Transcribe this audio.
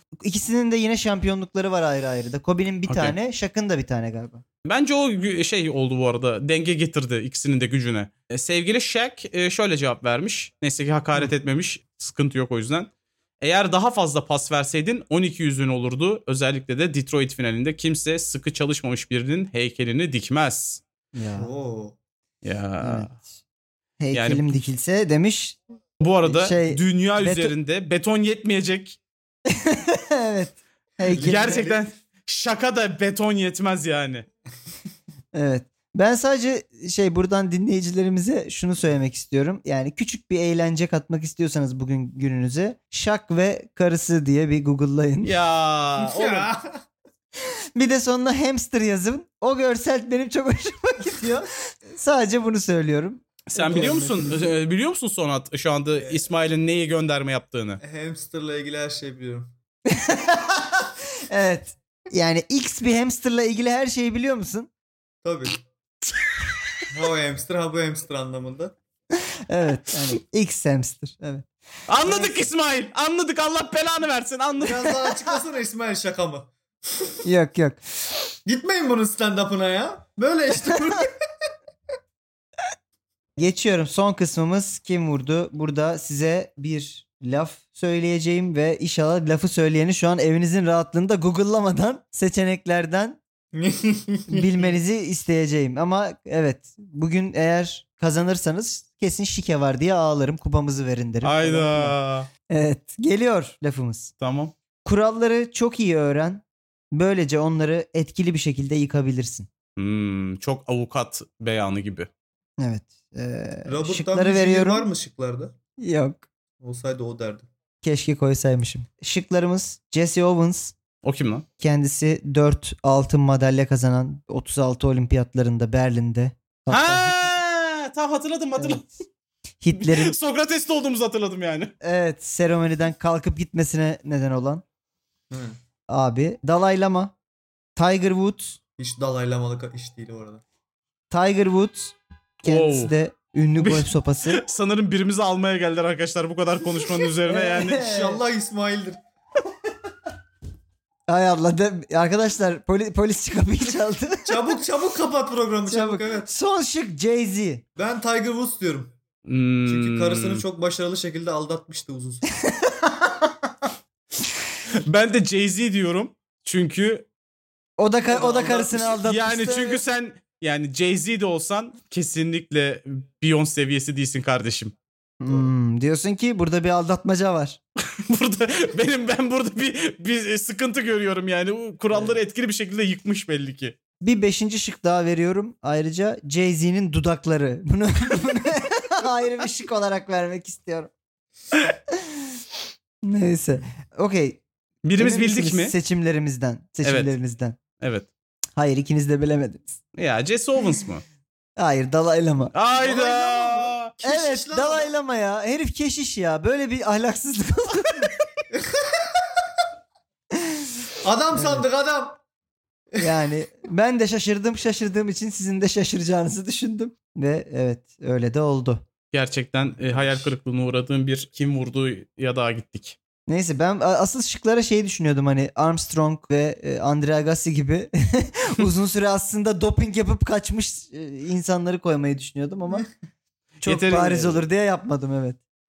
İkisinin de yine şampiyonlukları var ayrı ayrı da. Kobe'nin bir Okey. tane, Şak'ın da bir tane galiba. Bence o gü- şey oldu bu arada. Denge getirdi ikisinin de gücüne. E, sevgili Shaq e, şöyle cevap vermiş. Neyse ki hakaret etmemiş. Sıkıntı yok o yüzden. Eğer daha fazla pas verseydin 12 yüzün olurdu. Özellikle de Detroit finalinde kimse sıkı çalışmamış birinin heykelini dikmez. Ya. Oo. Ya. Evet. Heykelim dikilse demiş. Bu arada Şey, dünya beton- üzerinde beton yetmeyecek. evet. Heykelim. Ger- Gerçekten şaka da beton yetmez yani. Evet. Ben sadece şey buradan dinleyicilerimize şunu söylemek istiyorum. Yani küçük bir eğlence katmak istiyorsanız bugün gününüze Şak ve karısı diye bir Google'layın. Ya oğlum Ya. Bir de sonuna hamster yazın. O görsel benim çok hoşuma gidiyor. Sadece bunu söylüyorum. sen biliyor musun e, biliyor musun Sonat şu anda İsmail'in neyi gönderme yaptığını? Hamsterla ilgili her şeyi biliyorum. Evet. Yani X bir hamsterla ilgili her şeyi biliyor musun? Tabii. ha o hamster ha bu hamster anlamında. Evet. Yani X hamster. Evet. Anladık İsmail. Anladık. Allah belanı versin. Anladık. Biraz daha açıklasana İsmail şakamı. Yok yok. Gitmeyin bunun stand-up'ına ya. Böyle işte. Geçiyorum son kısmımız kim vurdu? Burada size bir laf söyleyeceğim ve inşallah lafı söyleyeni şu an evinizin rahatlığında Google'lamadan seçeneklerden bilmenizi isteyeceğim. Ama evet bugün eğer kazanırsanız kesin şike var diye ağlarım kupamızı verin derim. Hayda. Evet geliyor lafımız. Tamam. Kuralları çok iyi öğren. Böylece onları etkili bir şekilde yıkabilirsin. Hmm, çok avukat beyanı gibi. Evet. Ee, Robert şıkları Downey veriyorum. veriyorum. şey var mı şıklarda? Yok. Olsaydı o derdi. Keşke koysaymışım. Şıklarımız Jesse Owens. O kim lan? Kendisi 4 altın madalya kazanan 36 olimpiyatlarında Berlin'de. Hatta Ha, tam hatırladım hatırladım. Hitler'in Sokrates'te olduğumuzu hatırladım yani. evet seremoniden kalkıp gitmesine neden olan Hı. abi. Dalai Lama, Tiger Woods, Hiç dalaylamalık iş değil bu arada. Tiger Woods kendisi Wow. de ünlü golf sopası. Sanırım birimizi almaya geldiler arkadaşlar bu kadar konuşmanın üzerine yani. İnşallah İsmail'dir. Hay Allah de, arkadaşlar poli, polis kapıyı çaldı. Çabuk çabuk kapat programı çabuk, Çabuk. evet. Son şık Jay-Z. Ben Tiger Woods diyorum. Hmm. Çünkü karısını çok başarılı şekilde aldatmıştı uzun süre. Ben de Jay-Z diyorum. Çünkü O da ka- o da Allah'ım. karısını aldatmıştı. yani çünkü sen Yani Jay-Z de olsan kesinlikle Beyoncé seviyesi değilsin kardeşim. Hmm, diyorsun ki burada bir aldatmaca var. burada benim ben burada bir, bir sıkıntı görüyorum yani. Bu Kuralları etkili bir şekilde yıkmış belli ki. Bir beşinci şık daha veriyorum. Ayrıca Jay-Z'nin dudakları. Bunu, bunu ayrı bir şık olarak vermek istiyorum. Neyse. Okey. Birimiz Emin bildik misiniz mi? Seçimlerimizden. Seçimlerimizden. Evet. Hayır ikiniz de bilemediniz. Ya Jesse Owens mı? Hayır Dalai Lama. Hayda. Keşiş evet lan Dalai Lama ya. Herif keşiş ya. Böyle bir ahlaksızlık oldu. Adam sandık adam. yani ben de şaşırdım. Şaşırdığım için sizin de şaşıracağınızı düşündüm. Ve evet öyle de oldu. Gerçekten e, hayal kırıklığına uğradığım bir kim vurdu ya daha gittik. Neyse ben a- asıl şıklara şey düşünüyordum hani Armstrong ve e, Andre Agassi gibi uzun süre aslında doping yapıp kaçmış e, insanları koymayı düşünüyordum ama çok Yeterince bariz yani. olur diye yapmadım evet.